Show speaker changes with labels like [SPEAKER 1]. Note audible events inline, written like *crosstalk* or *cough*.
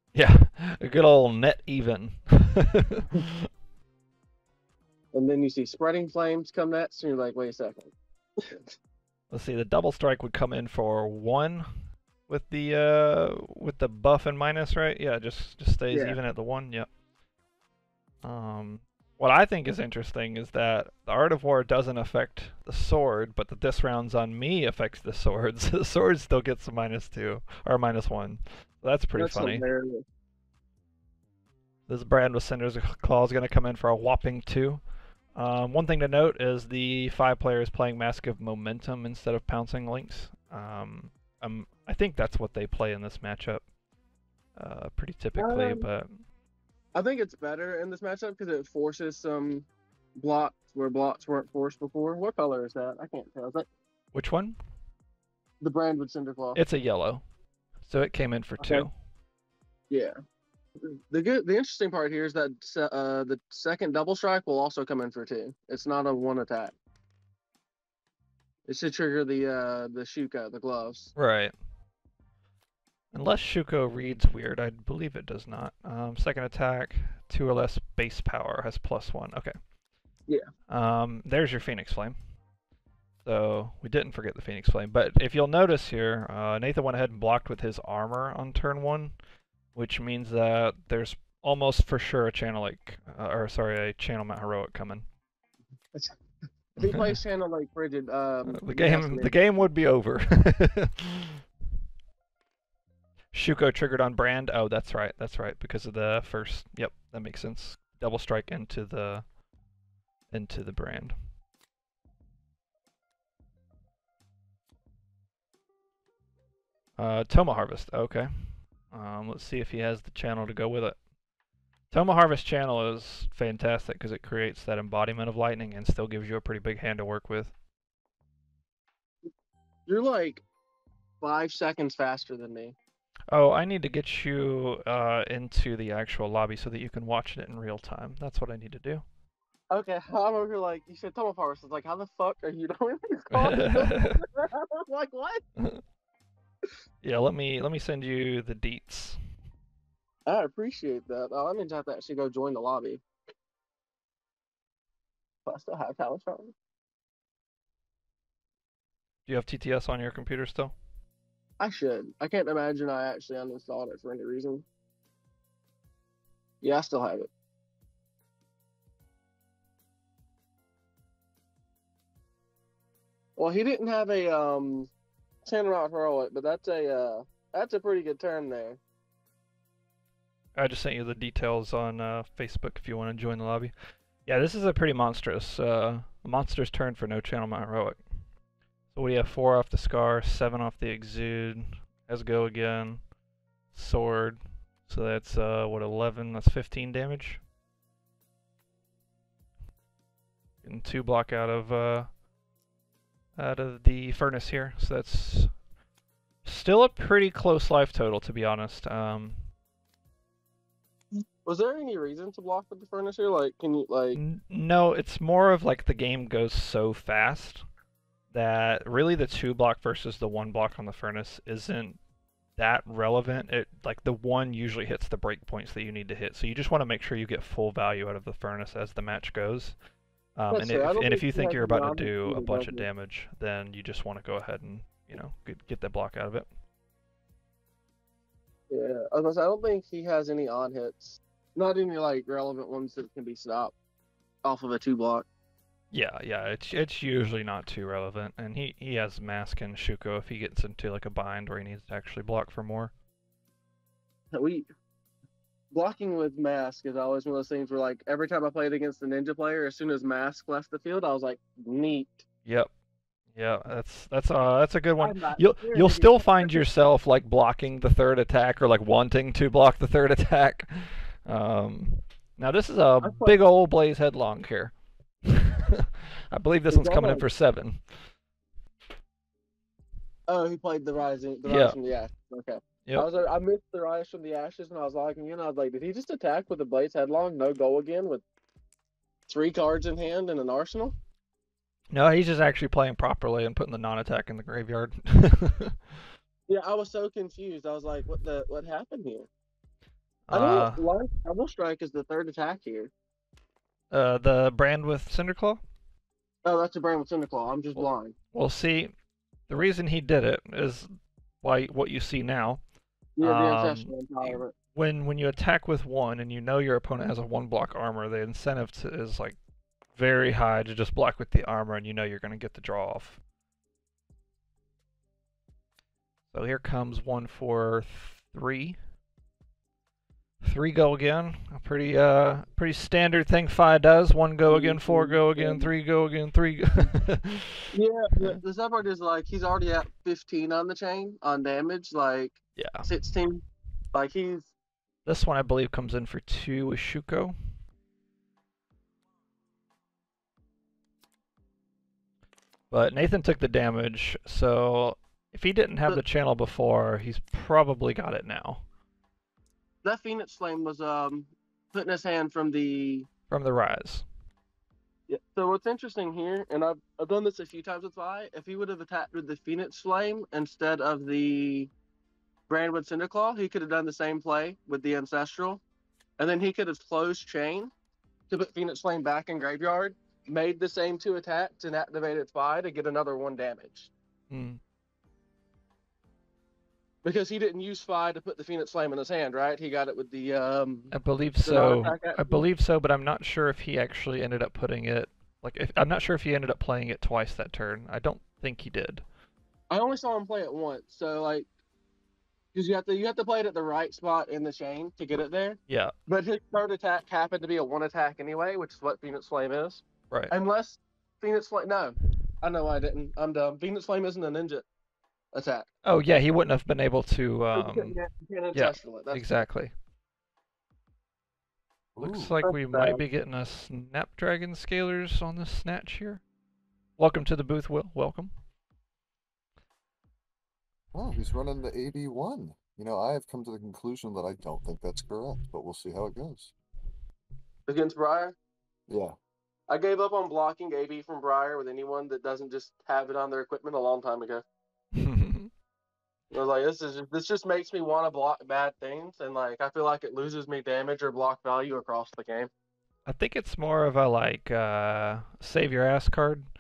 [SPEAKER 1] Yeah, *laughs* a good old net even. *laughs*
[SPEAKER 2] And then you see spreading flames come next, and you're like, wait a second. *laughs*
[SPEAKER 1] Let's see, the double strike would come in for one with the uh with the buff and minus, right? Yeah, just just stays
[SPEAKER 2] Yeah.
[SPEAKER 1] even at the one. Yep. Um, what I think is interesting is that the art of war doesn't affect the sword, but that this round's on me affects the sword. So *laughs* the sword still gets a minus two or minus one. That's pretty
[SPEAKER 2] That's
[SPEAKER 1] funny.
[SPEAKER 2] hilarious.
[SPEAKER 1] This brand with Cinder's Claw is going to come in for a whopping two. Um, one thing to note is the Fai players playing Mask of Momentum instead of Pouncing Lynx. Um, um, I think that's what they play in this matchup, uh, pretty typically.
[SPEAKER 2] Um,
[SPEAKER 1] but
[SPEAKER 2] I think it's better in this matchup because it forces some blocks where blocks weren't forced before. What color is that? I can't tell. Is that
[SPEAKER 1] which one?
[SPEAKER 2] the brand Brandwood Cinderclaw?
[SPEAKER 1] It's a yellow, so it came in for
[SPEAKER 2] Okay.
[SPEAKER 1] two.
[SPEAKER 2] Yeah. The good, the interesting part here is that uh, the second double strike will also come in for two. It's not a one attack. It should trigger the uh, the Shuko, the gloves.
[SPEAKER 1] Right. Unless Shuko reads weird, I believe it does not. Um, second attack, two or less base power, has plus one. Okay.
[SPEAKER 2] Yeah.
[SPEAKER 1] Um, there's your Phoenix Flame. So we didn't forget the Phoenix Flame, but if you'll notice here, uh, Nathan went ahead and blocked with his armor on turn one, which means that there's almost for sure a channel like, uh, or sorry, a channel Mount Heroic coming.
[SPEAKER 2] If he plays Channel Lake Frigid, um,
[SPEAKER 1] the game the game would be over. *laughs* Shuko triggered on brand. Oh, that's right. That's right because of the first. Yep, that makes sense. Double strike into the into the brand. Uh, Tome of Harvest. Okay. Um, let's see if he has the channel to go with it. Tome of Harvest channel is fantastic because it creates that embodiment of lightning and still gives you a pretty big hand to work with.
[SPEAKER 2] You're like five seconds faster than me.
[SPEAKER 1] Oh, I need to get you uh, into the actual lobby so that you can watch it in real time. That's what I need to do.
[SPEAKER 2] Okay, *laughs* I'm over here like you said tunnel power. So it's like, how the fuck are you doing this? I'm like what? *laughs*
[SPEAKER 1] Yeah, let me let me send you the deets.
[SPEAKER 2] I appreciate that. Oh, that means I have to actually go join the lobby. But I still have talent.
[SPEAKER 1] Do you have TTS on your computer still?
[SPEAKER 2] I should. I can't imagine I actually uninstalled it for any reason. Yeah, I still have it. Well, he didn't have a um ten heroic, but that's a uh that's a pretty good turn there.
[SPEAKER 1] I just sent you the details on uh, Facebook if you want to join the lobby. Yeah, this is a pretty monstrous uh, monstrous turn for no channel mount heroic. So we have four off the scar, seven off the exude. Let's go again. Sword. So that's uh, what 11? That's 15 damage. And two block out of uh, out of the furnace here. So that's still a pretty close life total, to be honest. Um,
[SPEAKER 2] Was there any reason to block with the furnace here? Like, can you like?
[SPEAKER 1] No, it's more of like the game goes so fast that really the two block versus the one block on the furnace isn't that relevant. It like the one usually hits the breakpoints that you need to hit, so you just want to make sure you get full value out of the furnace as the match goes. Um, and. If, and if you think you're about to do a bunch of damage, then you just want to go ahead and you know get, get that block out of it.
[SPEAKER 2] Yeah, I was I don't think he has any on hits. Not any like relevant ones that can be stopped off of a two block.
[SPEAKER 1] Yeah, yeah, it's it's usually not too relevant, and he he has mask and Shuko if he gets into like a bind where he needs to actually block for more.
[SPEAKER 2] We blocking with mask is always one of those things where like every time I played against a ninja player, as soon as mask left the field, I was like, neat.
[SPEAKER 1] Yep. Yeah, that's that's uh that's a good one. You'll you'll still find yourself like blocking the third attack or like wanting to block the third *laughs* attack. Um, now this is a big old blaze headlong here. *laughs* I believe this
[SPEAKER 2] Is
[SPEAKER 1] one's coming in for seven.
[SPEAKER 2] Oh, he played the rising, the
[SPEAKER 1] Yeah.
[SPEAKER 2] rise from the ashes. Okay.
[SPEAKER 1] Yep.
[SPEAKER 2] I was I missed the rise from the ashes, and I was like, you know, I was like, did he just attack with the blaze headlong, no go again, with three cards in hand and an arsenal?
[SPEAKER 1] No, he's just actually playing properly and putting the non-attack in the graveyard. *laughs*
[SPEAKER 2] Yeah, I was so confused. I was like, what the what happened here? I
[SPEAKER 1] uh,
[SPEAKER 2] don't like double strike is the third attack here.
[SPEAKER 1] Uh, the brand with Cinderclaw.
[SPEAKER 2] Oh, that's a brand with Cinderclaw. I'm just blind.
[SPEAKER 1] Well, see, the reason he did it is why what you see now.
[SPEAKER 2] Yeah, the
[SPEAKER 1] Um,
[SPEAKER 2] ancestral
[SPEAKER 1] when when you attack with one and you know your opponent has a one block armor, the incentive to, is like very high to just block with the armor, and you know you're going to get the draw off. So here comes one for three. Three go again. A pretty uh pretty standard thing Fai does. One go again, four go again, three go again, three. *laughs* Go
[SPEAKER 2] Yeah, the, the sad part is like he's already at 15 on the chain on damage, like
[SPEAKER 1] yeah.
[SPEAKER 2] 16. Like he's
[SPEAKER 1] This one I believe comes in for two with Shuko. But Nathan took the damage, so if he didn't have the channel before, he's probably got it now
[SPEAKER 2] that Phoenix Flame was um putting his hand from the
[SPEAKER 1] from the rise.
[SPEAKER 2] Yeah. So what's interesting here, and I've I've done this a few times with Fai, if he would have attacked with the Phoenix Flame instead of the Brand with Cinderclaw, he could have done the same play with the Ancestral, and then he could have closed chain to put Phoenix Flame back in graveyard, made the same two attacks, and activated Fai to get another one damage.
[SPEAKER 1] Hmm.
[SPEAKER 2] Because he didn't use Fai to put the Phoenix Flame in his hand, right? He got it with the um.
[SPEAKER 1] I believe so. I believe so, but I'm not sure if he actually ended up putting it like if, I'm not sure if he ended up playing it twice that turn. I don't think he did.
[SPEAKER 2] I only saw him play it once, so like, because you have to you have to play it at the right spot in the chain to get it there.
[SPEAKER 1] Yeah,
[SPEAKER 2] But his third attack happened to be a one attack anyway, which is what Phoenix Flame is.
[SPEAKER 1] right.
[SPEAKER 2] Unless Phoenix Flame, no, I know I didn't. I'm dumb. Phoenix Flame isn't a ninja attack.
[SPEAKER 1] Oh yeah, he wouldn't have been able to
[SPEAKER 2] You
[SPEAKER 1] um
[SPEAKER 2] can't- you can't
[SPEAKER 1] yeah,
[SPEAKER 2] ancestral it.
[SPEAKER 1] Exactly. Looks
[SPEAKER 3] Ooh.
[SPEAKER 1] like
[SPEAKER 2] That's
[SPEAKER 1] we might be getting a Snapdragon Scalers on the snatch here. Welcome to the booth, Will. Welcome.
[SPEAKER 3] Oh, he's running the AB1. You know, I have come to the conclusion that I don't think that's correct, but we'll see how it goes.
[SPEAKER 2] Against Briar,
[SPEAKER 3] Yeah.
[SPEAKER 2] I gave up on blocking AB from Briar with anyone that doesn't just have it on their equipment a long time ago. I was like, this is just, this just makes me want to block bad things, and like I feel like it loses me damage or block value across the game.
[SPEAKER 1] I think it's more of a like uh, save your ass card,